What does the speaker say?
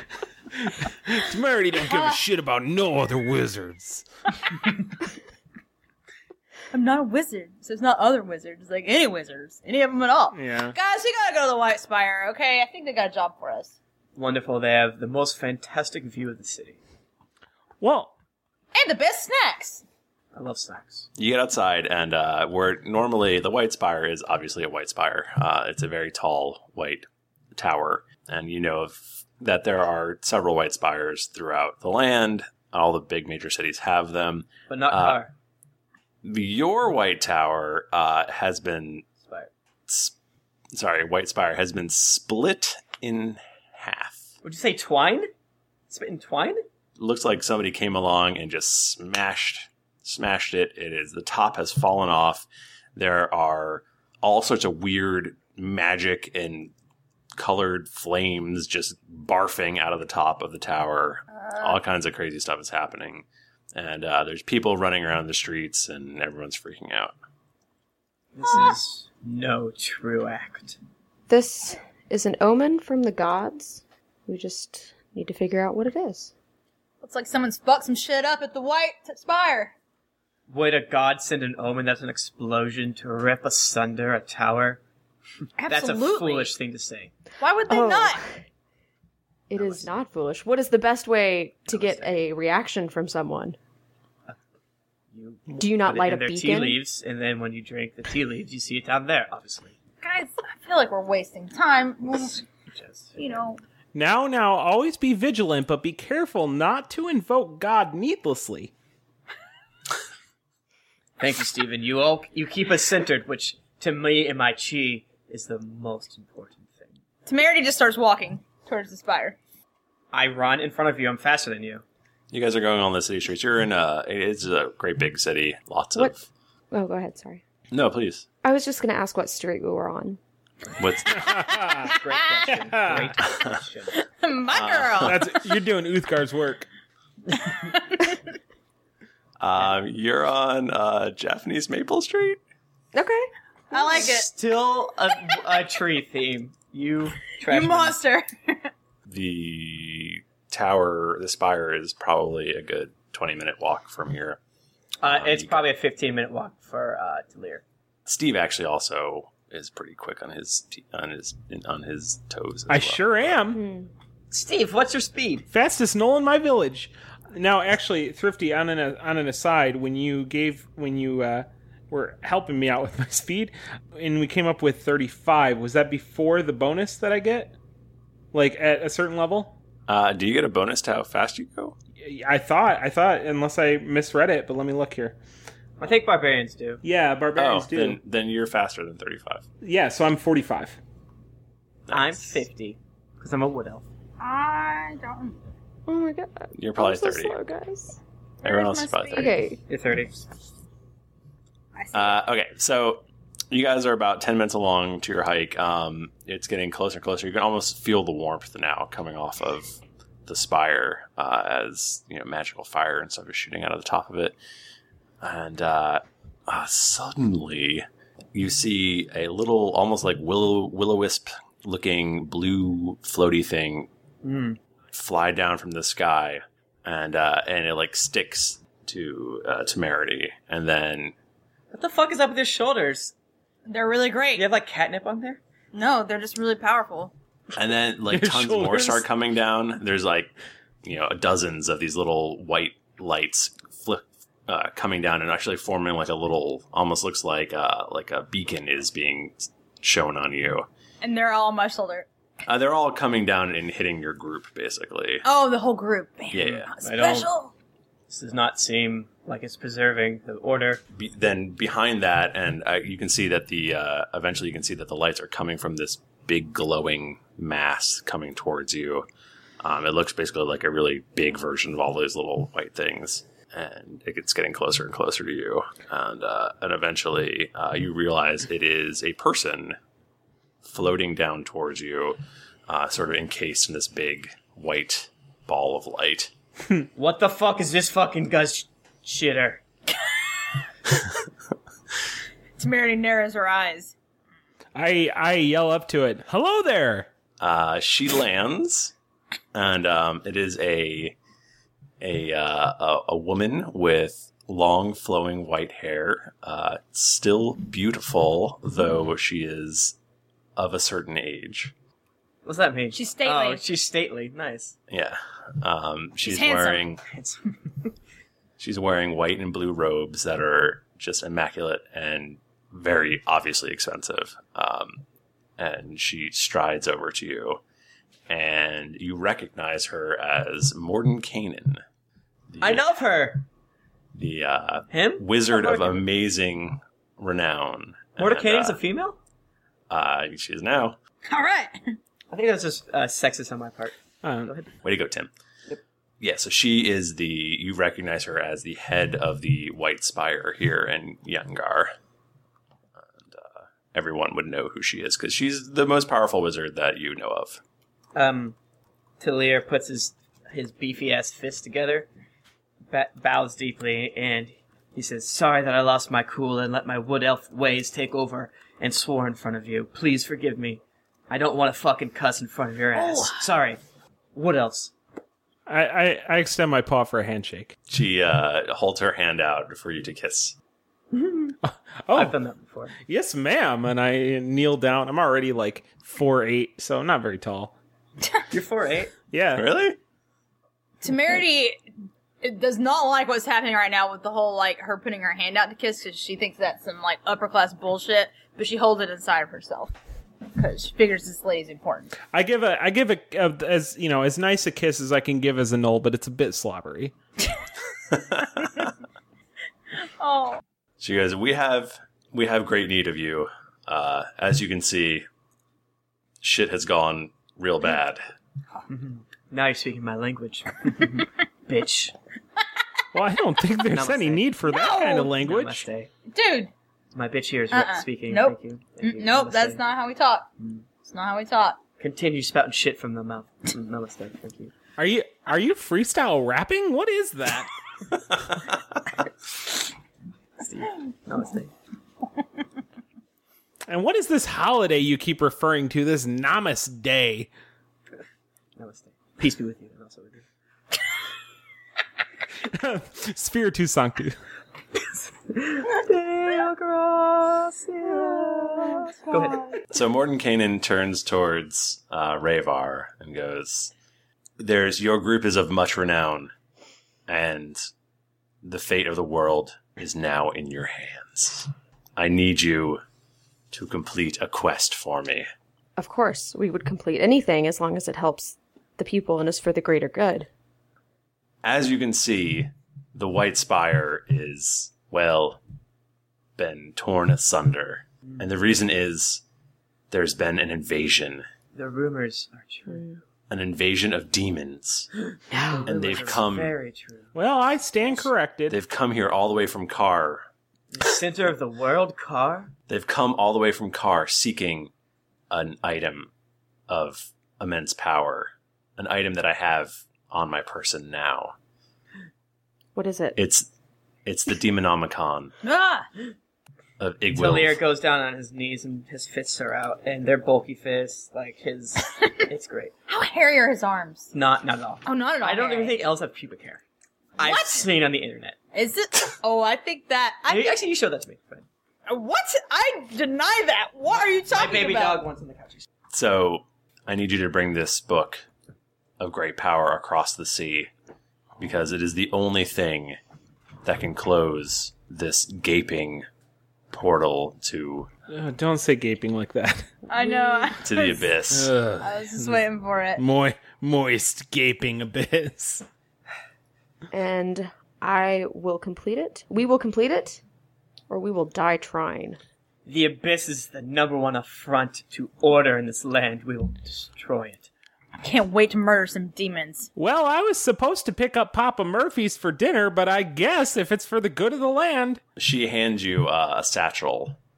Temerity don't give a shit about no other wizards. I'm not a wizard, so it's not other wizards. It's like any wizards, any of them at all. Yeah. Guys, we gotta go to the White Spire. Okay, I think they got a job for us. Wonderful. They have the most fantastic view of the city. Well, And the best snacks. I love snacks. You get outside, and uh, where normally the White Spire is obviously a White Spire. Uh, it's a very tall white tower, and you know of, that there are several White Spires throughout the land. All the big major cities have them. But not Uh, car. Your White Tower uh, has been. Spire. s- sorry, White Spire has been split in half. Would you say twine? Spit and twine? Looks like somebody came along and just smashed smashed it. It is the top has fallen off. There are all sorts of weird magic and colored flames just barfing out of the top of the tower. all kinds of crazy stuff is happening. And uh, there's people running around the streets and everyone's freaking out. This Ah. is no true act. This is an omen from the gods. We just need to figure out what it is. Looks like someone's fucked some shit up at the White Spire. Would a god send an omen that's an explosion to rip asunder a tower? Absolutely. That's a foolish thing to say. Why would they Oh. not? It is not foolish. What is the best way to get a reaction from someone? Do you not Put it in light a their tea beacon? leaves, and then when you drink the tea leaves, you see it down there, obviously. Guys, I feel like we're wasting time. We'll, Just- you know, now, now, always be vigilant, but be careful not to invoke God needlessly. Thank you, Stephen. You all you keep us centered, which to me and my chi is the most important thing. Temerity just starts walking towards the spire. I run in front of you. I'm faster than you. You guys are going on the city streets. You're in a it's a great big city. Lots What- of Oh, go ahead. Sorry. no, please. I was just going to ask what street we were on. What's Great question. Great question. My Uh, girl. That's you're doing Uthgar's work. um, you're on uh, Japanese Maple Street? Okay. I like it. Still a, a tree theme. You trash. You monster. the tower, the spire is probably a good 20 minute walk from here. Uh, it's probably a 15 minute walk for uh, Delir. Steve actually also is pretty quick on his t- on his on his toes. As I well. sure am. Steve, what's your speed? fastest knoll in my village. Now, actually, Thrifty, on an on an aside, when you gave when you uh, were helping me out with my speed, and we came up with thirty five, was that before the bonus that I get, like at a certain level? Uh, do you get a bonus to how fast you go? I thought I thought unless I misread it, but let me look here. I think barbarians do. Yeah, Uh, barbarians oh, do. then then you're faster than 35. Yeah, so I'm forty five. I'm Nice. 50 because I'm a wood elf. I don't. Oh my god. You're probably I'm so 30. slow, guys. Where's Everyone else is my probably 30. speed? Okay. You're 30. Uh, okay, so you guys are about 10 minutes along to your hike. Um, it's getting closer and closer. You can almost feel the warmth now coming off of the spire uh, as you know magical fire and stuff is shooting out of the top of it. And uh, uh, suddenly you see a little, almost like willow willow wisp looking blue floaty thing Hmm. fly down from the sky and uh, and it like sticks to uh, temerity and then What the fuck is up with your shoulders? They're really great. You have like catnip on there? No, they're just really powerful. And then like Your tons more shoulders. start coming down. There's like you know dozens of these little white lights flip uh, coming down and actually forming like a little almost looks like uh, like a beacon is being shown on you. And they're all on my shoulder. Uh, they're all coming down and hitting your group basically. Oh, the whole group. Man, Yeah, yeah. I don't- Special. This does not seem like it's preserving the order. Be- then behind that, and uh, you can see that the uh, eventually you can see that the lights are coming from this big glowing mass coming towards you. Um, it looks basically like a really big version of all those little white things, and it gets getting closer and closer to you, and uh, and eventually uh, you realize it is a person floating down towards you, uh, sort of encased in this big white ball of light. What the fuck is this fucking gush shitter? Temerity narrows her eyes. I I yell up to it. Hello there. Uh, she lands, and um, it is a a, uh, a a woman with long flowing white hair, uh, still beautiful though she is of a certain age. What's that mean? She's stately. Oh, she's stately. Nice. Yeah, um, she's, She's handsome. wearing she's wearing white and blue robes that are just immaculate and very obviously expensive. Um, and she strides over to you, and you recognize her as Morden Kanan, I know of her. the uh, Him? wizard Oh, of Morden- amazing renown. Mordekainen's And, a female? uh, uh, she is now. All right. I think that's just uh, sexist on my part. Go ahead. Way to go, Tim. Yeah, so she is the you recognize her as the head of the White Spire here in Yangar. And uh, everyone would know who she is because she's the most powerful wizard that you know of. Um, Talir puts his his beefy ass fist together, ba- bows deeply, and he says, "Sorry that I lost my cool and let my wood elf ways take over and swore in front of you. Please forgive me. I don't want to fucking cuss in front of your ass. Oh. Sorry. Wood elves." I, I I extend my paw for a handshake. She uh, holds her hand out for you to kiss. Oh, I've done that before. Yes, ma'am. And I kneel down. I'm already like four eight, so I'm not very tall. You're four eight. Yeah. Really? Temerity it does not like what's happening right now with the whole like her putting her hand out to kiss because she thinks that's some like upper class bullshit, but she holds it inside of herself because she figures this lady's important. I give a I give a, a as you know as nice a kiss as I can give as a null, but it's a bit slobbery. Oh, She goes, "We have we have great need of you. Uh, as you can see, shit has gone real bad." Now you're speaking my language, bitch. Well, I don't think there's any need for that kind of language. Namaste. dude. My bitch here is Uh-uh. speaking. Nope. Thank you. Mm. Mm, nope, that's not how we talk. It's not how we talk. Continue spouting shit from the mouth. Mm, Namaste. Thank you. Are you are you freestyle rapping? What is that? Namaste. And what is this holiday you keep referring to? This Namaste Day. Namaste. Peace be with you. And also with you. Sphere tu sanctu. Go ahead. So Morden Kanan turns towards uh, Ravar and goes, "There's your group is of much renown, and the fate of the world is now in your hands. I need you to complete a quest for me." Of course, we would complete anything as long as it helps the people and is for the greater good. As you can see, the White Spire is well been torn asunder, and the reason is there's been an invasion The rumors are true. an invasion of demons. and they've come Very true. Well, I stand corrected. they've come here all the way from Car. The center of the world, car. They've come all the way from Car seeking an item of immense power. An item that I have on my person now. What Uh, is it? It's it's the Demonomicon Ah! of Igwil. Talir goes down on his knees and his fists are out, and they're bulky fists. Like his, it's great. How hairy are his arms? Not, not at all. Oh, not at all. I don't even hairy. think elves have pubic hair. I've seen on the internet. Is it? Oh, I think that. I Hey, Actually, you showed that to me. Fine. What? I deny that. What are you My talking baby about? dog wants on the couch. So I need you to bring this book of great power across the sea because it is the only thing that can close this gaping portal to Oh, don't say gaping like that. I know. to the abyss. Uh, Uh, I was just waiting for it. Moi- moist, gaping abyss. and I will complete it. We will complete it, or we will die trying. The abyss is the number one affront to order in this land. We will destroy it. I can't wait to murder some demons. Well, I was supposed to pick up Papa Murphy's for dinner, but I guess if it's for the good of the land. She hands you uh, a satchel